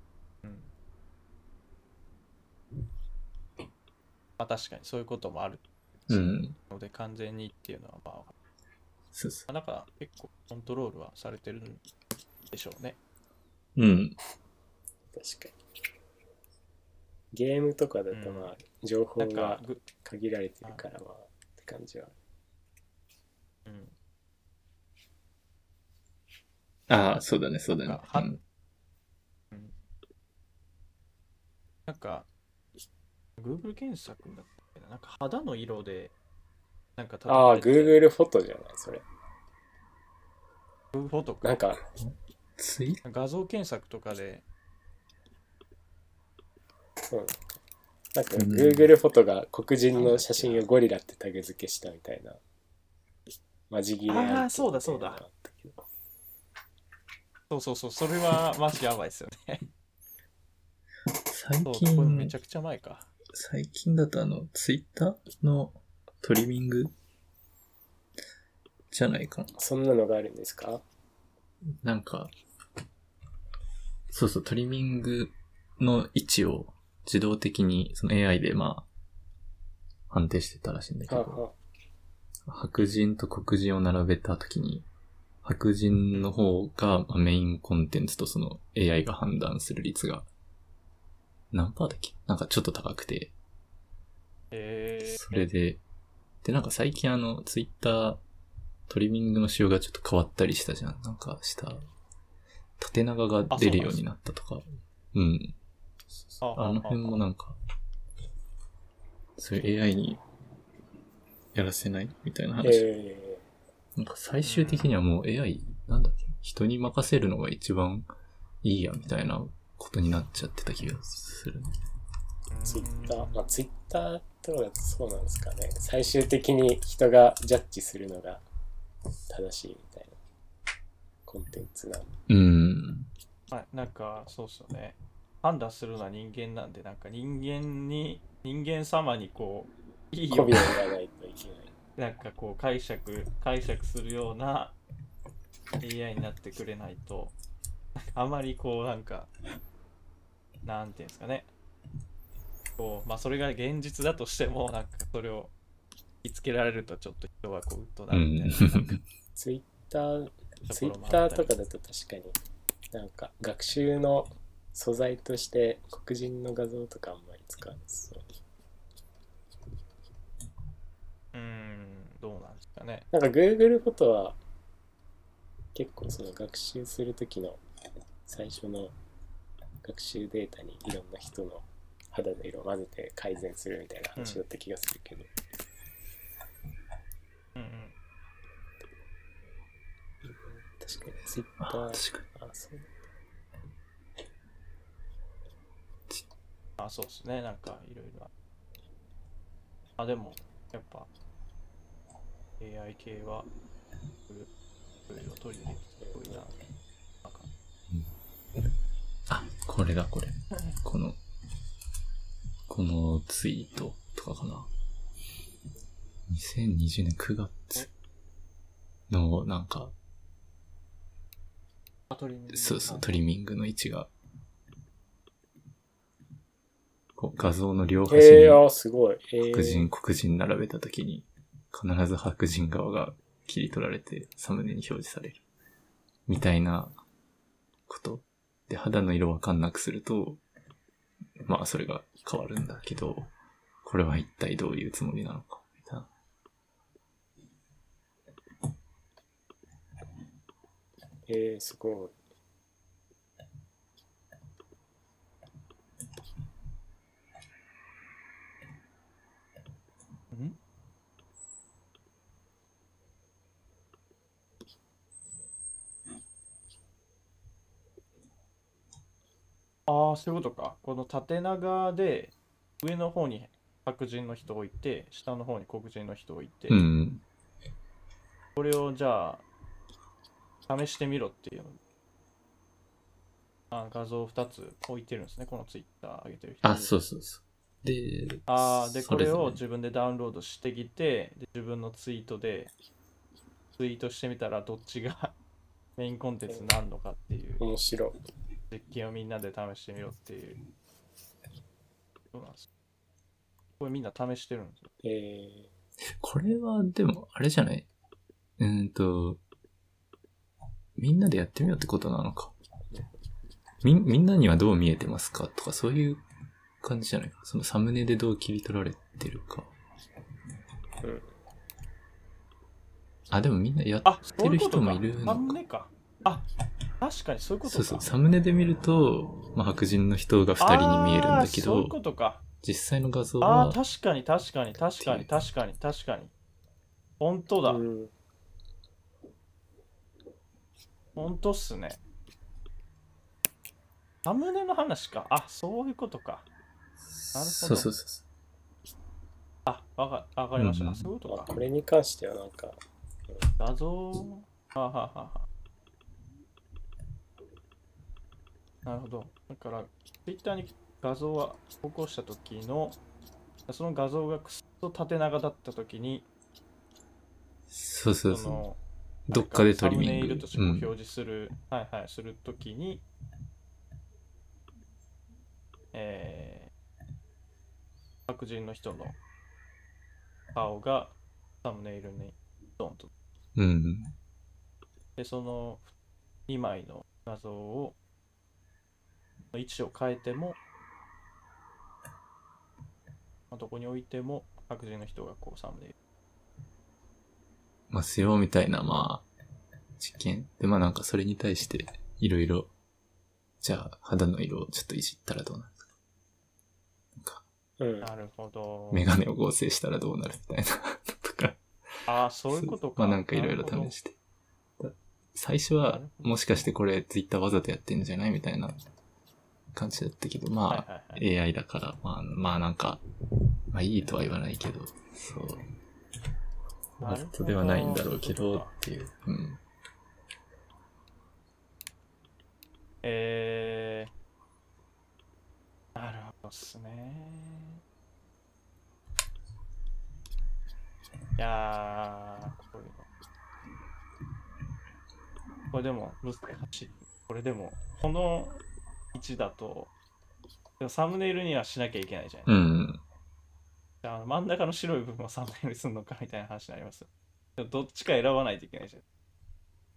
うんまあ確かにそういうこともあるうん。ので完全にっていうのはまそうそあなんか結構コントロールはされてるんでしょうね。う。うん。確かに。ゲームとかだと、うんまあ、情報なんかがぐ、限られてるから、まあ、って感じは。うん、ああ、そうだね、そうだね。はうんなんか Google 検索だったっけななんか肌の色でなんかああ、例え Google フォトじゃない、それ。ば Google フォトなんかか、ツイ画像検索とかでそうなんか、うん Google フォトが黒人の写真をゴリラってタグ付けしたみたいな。マジギレ案件みたいなあーそうだそうだのがあったけどそうそうそうそれはマジやばいですよね。最そうこれ近めちゃ、くちゃ前か。最近だとあの、ツイッターのトリミングじゃないかな。そんなのがあるんですかなんか、そうそう、トリミングの位置を自動的にその AI でまあ、判定してたらしいんだけはあど、は白人と黒人を並べたときに、白人の方がまあメインコンテンツとその AI が判断する率が、何パーだっけなんかちょっと高くて、えそれで、で、なんか最近あの、ツイッター、トリミングの仕様がちょっと変わったりしたじゃん。なんかした、縦長が出るようになったとか。うん。ー、ああの辺もなんか、そういう AI にやらせないみたいなあ話。えなんか最終的にはもう AI、なんだっけ人に任せるのが一番いいや、みたいなことになっちゃってた気がするね。ー、ツイッター、まあ、ツイッターとかだとそうなんですかね。最終的に人がジャッジするのが正しいみたいなコンテンツなの。うん。はい、なんかそうっすよね。判断するのは人間なんで、なんか人間に、人間様にこう、いい媚よびを売らないといけない。なんかこう解釈、解釈するような AI になってくれないと、あまりこうなんか、なんていうんですかね。こう、まあそれが現実だとしても、なんかそれを見つけられるとちょっと人はこう、うっとなうるみた いんな。。ツイッター、とツこイろもッあタっーたとりかだと確かになんか学習の素材として黒人の画像とかあんまり使わなそう。うん、どうなんですかね。なんか Google フォトは結構その学習するときの最初の学習データにいろんな人の肌の色を混ぜて改善するみたいな話だった気がするけど、うんうん。確かに Twitter ああ確かに。そうあ、そうですね。なんかいろいろ。あ、でも、やっぱ、AI 系は、人でできてすごいな。なんかあ、これだ、これ。この、このツイートとかかな。2020年9月の、なんか、アトリミングそうそう、トリミングの位置が、こう画像の両端に、えー、あーすごい。え黒ー、人、黒人並べたときに、必ず白人側が切り取られて、サムネに表示される。みたいなこと。で、肌の色わかんなくすると、まあ、それが変わるんだけど、これは一体どういうつもりなのか、みたいな。えー、すごんああ、そういうことか。この縦長で上の方に白人の人置いて、下の方に黒人の人置いて、うん。これをじゃあ試してみろっていうのあ画像2つ置いてるんですね、このツイッター上げてる人。あ、そうそうそう。で、ああ、で、そこれぞを自分でダウンロードしてきて、で自分のツイートで、ツイートしてみたら、どっちが メインコンテンツになるのかっていうい。、面白い。実験をみんなで試してみろっていう。そうなんです。これみんな試してるんですよ。えこれは、でも、あれじゃないうーんと、みんなでやってみようってことなのか。み、みんなにはどう見えてますかとか、そういう感じじゃないか。そのサムネでどう切り取られてるか。ー、うん。あ、でもみんなやっあ、そてうるいうこ人ともか。いるのサムか。ネか。あ、確かにそういうこそうとか。そう、サムネで見ると、まあ、白人の人が二人に見えるんだけあーそういうど、ことか。実際の画像ああ、は、確かに確かに確かに確かに確かに。本当だ。うん本当っすね。サムネの話か。あ、そういうことか。なるほそうそうどそうそう。あ、わかわかりました。うんそういうことあか。これに関してはなんか、画像。はあ、はあはあはあ、なるほど。だから、Twitter に画像は投稿した時の、その画像がくっそ縦長だった時に、そうそうそそのう。どっかでトリミンサムネイグルと。してうこうん表。示する、はいはい、するときに、えー、白人の人の顔がサムネイルにドンと。うん。で、その2枚の画像を、の位置を変えても、まあ、どこに置いても白人の人がこうサムネイル。ますよ、みたいな、まあ、実験。で、まあなんかそれに対して、いろいろ、じゃあ肌の色をちょっといじったらどうなるか。なんか、うん。なるほど。メガネを合成したらどうなるみたいな、とか。ああ、そういうことまか。あなんかいろいろなるほど試して。だ最初は、もしかしてこれツイッターわざとやってんじゃないみたいな感じだったけど、まあ、はいはいはい。 AI だから、まあ、まあなんか、まあいいとは言わないけど、そう。な本るほど当ではないんだろうけど、っていう。うん。えー、なるほどっすね。いやー、こういうの。これでも難しい。これでも、この位置だと、でもサムネイルにはしなきゃいけないじゃない。うん。じゃあ真ん中の白い部分をサムネイルにするのかみたいな話になりますよ。でもどっちか選ばないといけないじゃん。